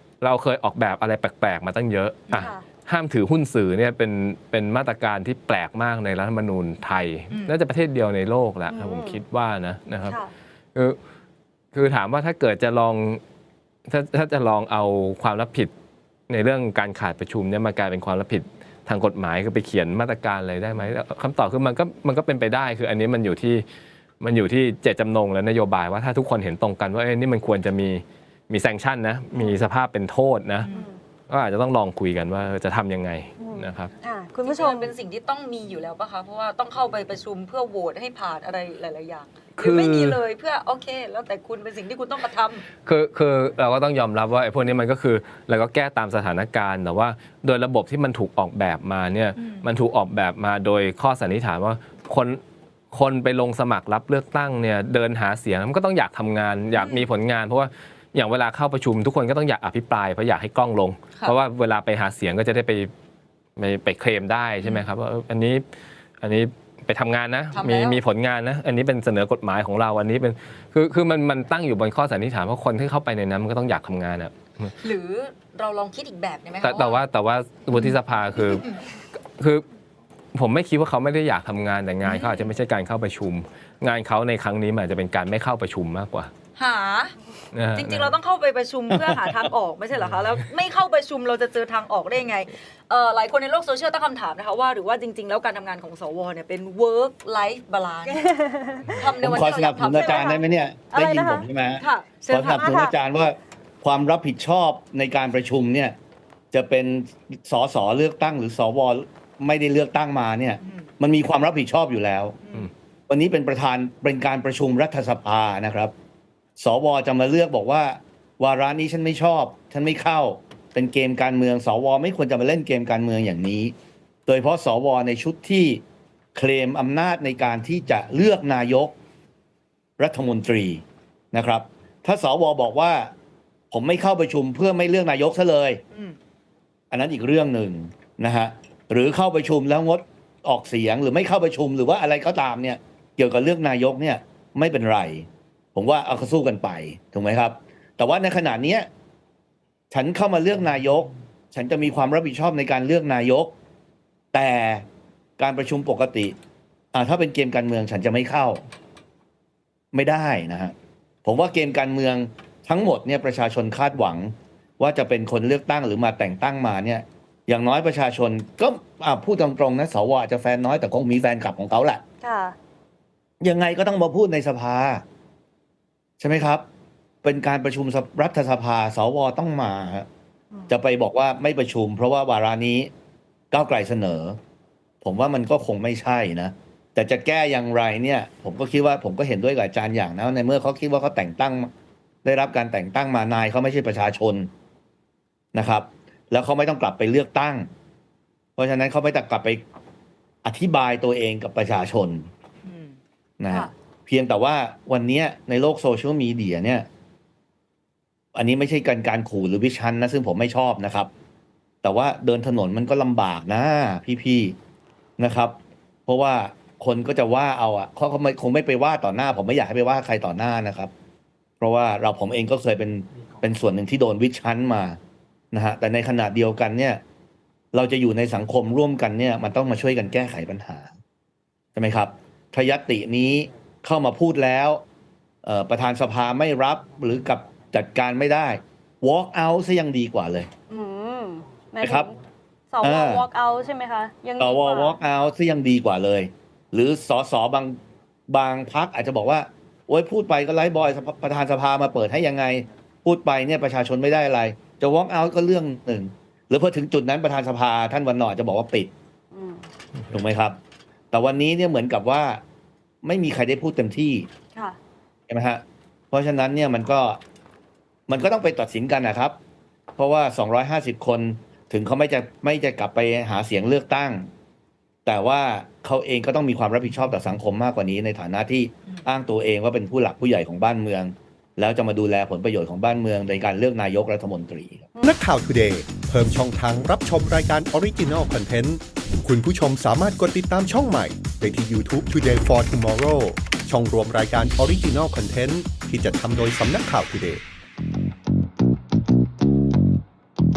เราเคยออกแบบอะไรแปลกๆ มาตั้งเยอะอะค่ะ ห้ามถือหุ้นสื่อเนี่ยเป็นเป็นมาตรการที่แปลกมากในรัฐธรรมนูญไทย น่าจะประเทศเดียวในโลกแหละอืมผมคิดว่านะนะครับค่ะคือคือถามว่าถ้าเกิดจะลองถ้าถ้าจะลองเอาความรับผิดในเรื่องการขาดประชุมเนี่ยมากลายเป็นความรับผิดทางกฎหมายคือไปเขียนมาตรการอะไรได้ไหมคำตอบคือมันก็มันก็เป็นไปได้คืออันนี้มันอยู่ที่มันอยู่ที่เจตจำนงและนโยบายว่าถ้าทุกคนเห็นตรงกันว่าเอ้ยนี่มันควรจะมีมีแซงชั่นนะมีสภาพเป็นโทษนะ ก็อาจจะต้องลองคุยกันว่าจะทำยังไงอืมนะครับ อะคุณจผู้ชริงมๆมันเป็นสิ่งที่ต้องมีอยู่แล้วปะคะ เพราะว่าต้องเข้าไปประชุมเพื่อโหวตให้ผ่านอะไรหลาย ๆ อย่างหคืรืออไม่มีเลยเพื่อโอเค แล้วแต่คุณเป็นสิ่งที่คุณต้องกระทำ คือคือเราก็ต้องยอมรับว่าไอ้พวกนี้มันก็คือเราก็แก้ตามสถานการณ์แต่ว่าโดยระบบที่มันถูกออกแบบมาเนี่ยมันถูกออกแบบมาโดยข้อสันนิษฐานว่าคนคนไปลงสมัครรับเลือกตั้งเนี่ยเดินหาเสียงมันก็ต้องอยากทำงานอยากมีผลงาน เพราะว่า อย่างเวลาเข้าประชุมทุกคนก็ต้องอยากอภิปรายเพราะอยากให้กล้องลงค่ะเพราะว่าเวลาไปหาเสียงก็จะได้ไปไปไปเคลมได้ใช่ไหมครับว่าเอออันนี้อันนี้ไปทำงานนะทำมีแล้วมีผลงานนะ อันนี้เป็นเสนอกฎหมายของเราอันนี้เป็นคือคือมันมันตั้งอยู่บนข้อสันนิษฐานว่าคนที่เข้าไปในนั้นมันก็ต้องอยากทำงานอะหรือเราลองคิดอีกแบบได้ไหมคะแต่แต่ว่าแต่ว่าวุฒิสภาคือคือผมไม่คิดว่าเขาไม่ได้อยากทำงานแต่งานเขาอาจจะไม่ใช่การเข้าประชุม งานเขาในครั้งนี้มันอาจจะเป็นการไม่เข้าประชุมมากกว่า หานะฮะจริงๆ เราต้องเข้าไปประชุมเพื่อหาทางออกไม่ใช่เหรอคะ แล้วไม่เข้าประชุมเราจะเจอทางออกได้ยังไงเอ่อหลายคนในโลกโซเชียลตั้งคำถามนะคะว่าหรือว่าจริง ๆ แล้วการทำงานของสวเนี่ยเป็น work life balance ทำในผมวันขอที่สเราอนัยาบกสนุนทำอาจารย์ได้ไหมเนี่ยอะไรได้ยินนะคะผมใช่ไหมฮะค่ะขเชิญอสนัค่ะบสนุนอาจารย์ว่าความรับผิดชอบในการประชุมเนี่ยจะเป็นสสเลือกตั้งหรือสวไม่ได้เลือกตั้งมาเนี่ยอืมมันมีความรับผิดชอบอยู่แล้วอืมวันนี้เป็นประธานเป็นการประชุมรัฐสภานะครับ สวจะมาเลือกบอกว่า วาระนี้ฉันไม่ชอบ ฉันไม่เข้า เป็นเกมการเมือง สวไม่ควรจะมาเล่นเกมการเมืองอย่างนี้ โดยเฉพาะสวในชุดที่เคลมอำนาจในการที่จะเลือกนายกรัฐมนตรีนะครับ ถ้าสวบอกว่า ผมไม่เข้าประชุมเพื่อไม่เลือกนายกซะเลยอืมอันนั้นอีกเรื่องหนึ่งนะฮะหรือเข้าประชุมแล้วงดออกเสียงหรือไม่เข้าประชุมหรือว่าอะไรก็ตามเนี่ย เกี่ยวกับเรื่องนายกเนี่ยไม่เป็นไร ผมว่าเอาเขาสู้กันไปถูกไหมครับ แต่ว่าในขณะเนี้ยฉันเข้ามาเลือกนายก ฉันจะมีความรับผิดชอบในการเลือกนายก แต่การประชุมปกติอ่าถ้าเป็นเกมการเมืองฉันจะไม่เข้า ไม่ได้นะฮะผมว่าเกมการเมืองทั้งหมดเนี่ยประชาชนคาดหวัง ว่าจะเป็นคนเลือกตั้งหรือมาแต่งตั้งมาเนี่ยอย่างน้อยประชาชนก็อ่าพูดตรงๆนะสวอาจจะแฟนน้อยแต่คงมีแฟนคลับของเขาแหละค่ะยังไงก็ต้องมาพูดในสภา ใช่ไหมครับ เป็นการประชุมสภรัฐสภาสวต้องมาฮะอืมจะไปบอกว่าไม่ประชุม เพราะว่าวาระนี้ก้าวไกลเสนอ ผมว่ามันก็คงไม่ใช่นะ แต่จะแก้อย่างไรเนี่ย ผมก็คิดว่าผมก็เห็นด้วยกับอาจารย์อย่างนะในเมื่อเขาคิดว่าเขาแต่งตั้ง ได้รับการแต่งตั้งมานายเขาไม่ใช่ประชาชนนะครับ แล้วเขาไม่ต้องกลับไปเลือกตั้ง เพราะฉะนั้นเขาไม่ต้องกลับไปอธิบายตัวเองกับประชาชนอืมนะฮะค่ะ เพียงแต่ว่าวันนี้ในโลกโซเชียลมีเดียเนี่ย อันนี้ไม่ใช่การการขู่หรือวิชันนะซึ่งผมไม่ชอบนะครับ แต่ว่าเดินถนนมันก็ลำบากนะพี่ๆนะครับ เพราะว่าคนก็จะว่าเอาอะเขาเขาไม่คงไม่ไปว่าต่อหน้า ผมไม่อยากให้ไปว่าใครต่อหน้านะครับ เพราะว่าเราผมเองก็เคยเป็นเป็นส่วนหนึ่งที่โดนวิชันมานะฮะแต่ในขณะเดียวกันเนี่ย เราจะอยู่ในสังคมร่วมกันเนี่ย มันต้องมาช่วยกันแก้ไขปัญหาใช่ไหมครับทยตินี้ เข้ามาพูดแล้วเอ่อประธานสภาไม่รับหรือกับจัดการไม่ได้ walk out ซะยังดีกว่าเลยอืมหมายถึงครับสวเออ walk out ใช่ไหมคะยังสดีวกว่า walk out ซะยังดีกว่าเลย หรือสสบางบางพักอาจจะบอกว่า โอ้ยพูดไปก็ไร้บอยสภาประธานสภามาเปิดให้ยังไง พูดไปเนี่ยประชาชนไม่ได้อะไร จะ walk out ก็เรื่องหนึ่ง หรือพอถึงจุดนั้นประธานสภาท่านวันหนอจะบอกว่าปิดอืมถูกไหมครับ แต่วันนี้เนี่ยเหมือนกับว่า ไม่มีใครได้พูดเต็มที่ค่ะใช่ไหมฮะเพราะฉะนั้นเนี่ยมันก็มันก็ต้องไปตัดสินกันนะครับ เพราะว่า 250 คนถึงเขาไม่จะไม่จะกลับไปหาเสียงเลือกตั้ง แต่ว่าเขาเองก็ต้องมีความรับผิดชอบต่อสังคมมากกว่านี้ ในฐานะที่อ้างตัวเองว่าเป็นผู้หลักผู้ใหญ่ของบ้านเมือง แล้วจะมาดูแลผลประโยชน์ของบ้านเมืองในการเลือกนายกรัฐมนตรีครับนักข่าว Today เพิ่มช่องทางรับชมรายการ Original Content คุณผู้ชมสามารถกดติดตามช่องใหม่ได้ที่ YouTube Today for Tomorrow ช่องรวมรายการ Original Content ที่จะทำโดยสำนักข่าว Today